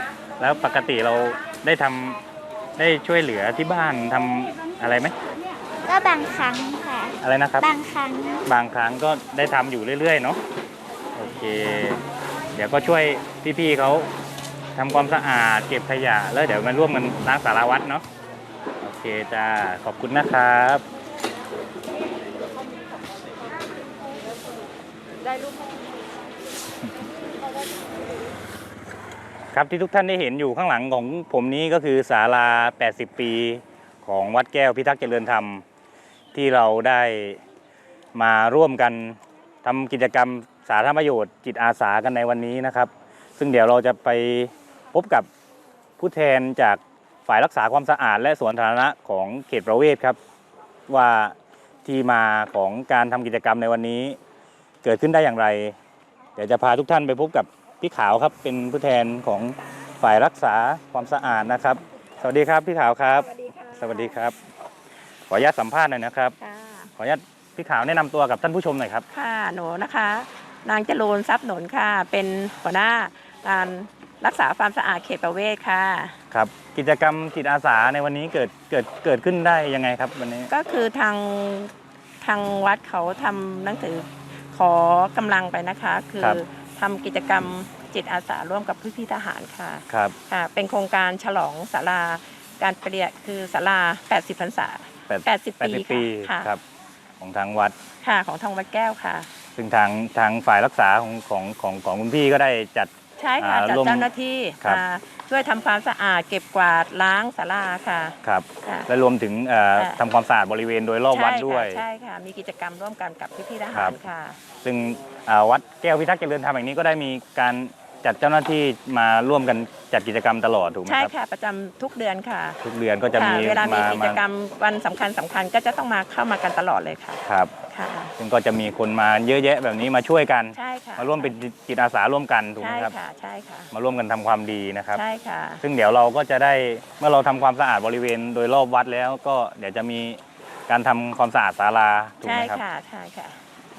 แล้วปกติเราได้ทำ ได้ช่วยเหลือที่บ้านทำอะไรไหมก็บางครั้งค่ะ อะไรนะครับ บางครั้งบางครั้งก็ได้ทำอยู่เรื่อย ๆ เนาะโอเค เดี๋ยวก็ช่วยพี่ๆเขาทำความสะอาดเก็บขยะ แล้วเดี๋ยวมาร่วมกันล้างสารวัตรเนาะโอเคจ้าขอบคุณนะครับ ครับที่ทุกท่านได้เห็นอยู่ข้างหลังของผมนี้ก็คือศาลา 80 ปีของวัดแก้วพิทักษ์เจริญธรรม ที่เราได้มาร่วมกันทำกิจกรรมสาธารณประโยชน์จิตอาสากันในวันนี้นะครับ ซึ่งเดี๋ยวเราจะไปพบกับผู้แทนจากฝ่ายรักษาความสะอาด และสวนสาธารณะของเขตประเวศครับ ว่าที่มาของการทำกิจกรรมในวันนี้ เกิดขึ้นได้อย่างไร เดี๋ยวจะพาทุกท่านไปพบกับ พี่ขาวครับเป็นผู้แทนของฝ่ายรักษาความสะอาดนะครับ สวัสดีครับพี่ขาวครับ สวัสดีค่ะสวัสดีครับ ขออนุญาตสัมภาษณ์หน่อยนะครับ ค่ะขออนุญาตพี่ขาวแนะนำตัวกับท่านผู้ชมหน่อยครับ ค่ะหนูนะคะ นางจรูนทรัพย์หนุนค่ะ เป็นหัวหน้าการรักษาความสะอาดเขตประเวศค่ะ ครับ กิจกรรมจิตอาสาในวันนี้เกิดเกิดเกิดขึ้นได้ยังไงครับวันนี้ ก็คือทางทางวัดเขาทำหนังสือขอกำลังไปนะคะ คือครับ ทำกิจกรรมจิตอาสาร่วมกับพี่พี่ๆทหารค่ะครับค่ะ เป็นโครงการฉลองศาลาการเปลี่ยนคือศาลา 80พรรษาแปด80แปดปีสิบปีค่ะครับ ของทางวัดค่ะของทางวัดแก้วค่ะ ซึ่งทางทางฝ่ายรักษาของของของของคุณพี่ก็ได้จัดใช่ค่ะอ่าจัดร่วมเจ้าหน้าที่ครับมา ช่วยทำความสะอาดเก็บกวาดล้างศาลาค่ะ ครับ ค่ะและรวมถึงเอ่อค่ะ ทำความสะอาดบริเวณโดยรอบวัดด้วย ใช่ค่ะใช่ค่ะ มีกิจกรรมร่วมกันกับพี่ๆทครัหารบ ค่ะ ซึ่งอ่าวัดแก้วพิทักษ์เจริญธรรมแห่งนี้ก็ได้มีการจัดเจ้าหน้าที่มาร่วมกันจัดกิจกรรมตลอดถูกไหมใช่ครับ ค่ะประจำทุกเดือนค่ะทุกเดือนก็จะค่ะมีเวลามีมากิจกรรมวันสำคัญสำคัญก็จะต้องมาเข้ามากันตลอดเลยค่ะ ครับ ค่ะ ซึ่งก็จะมีคนมาเยอะแยะแบบนี้มาช่วยกัน ใช่ค่ะมาร่วมเป็นจิตอาสาร่วมกันถูกไหใช่มครับ ค่ะใช่ค่ะมาร่วมกันทำความดีนะครับ ใช่ค่ะ ซึ่งเดี๋ยวเราก็จะได้เมื่อเราทำความสะอาดบริเวณโดยรอบวัดแล้วก็เดี๋ยวจะมีการทำความสะอาดศาลาถูกใช่ไหมครับ ค่ะใช่ค่ะ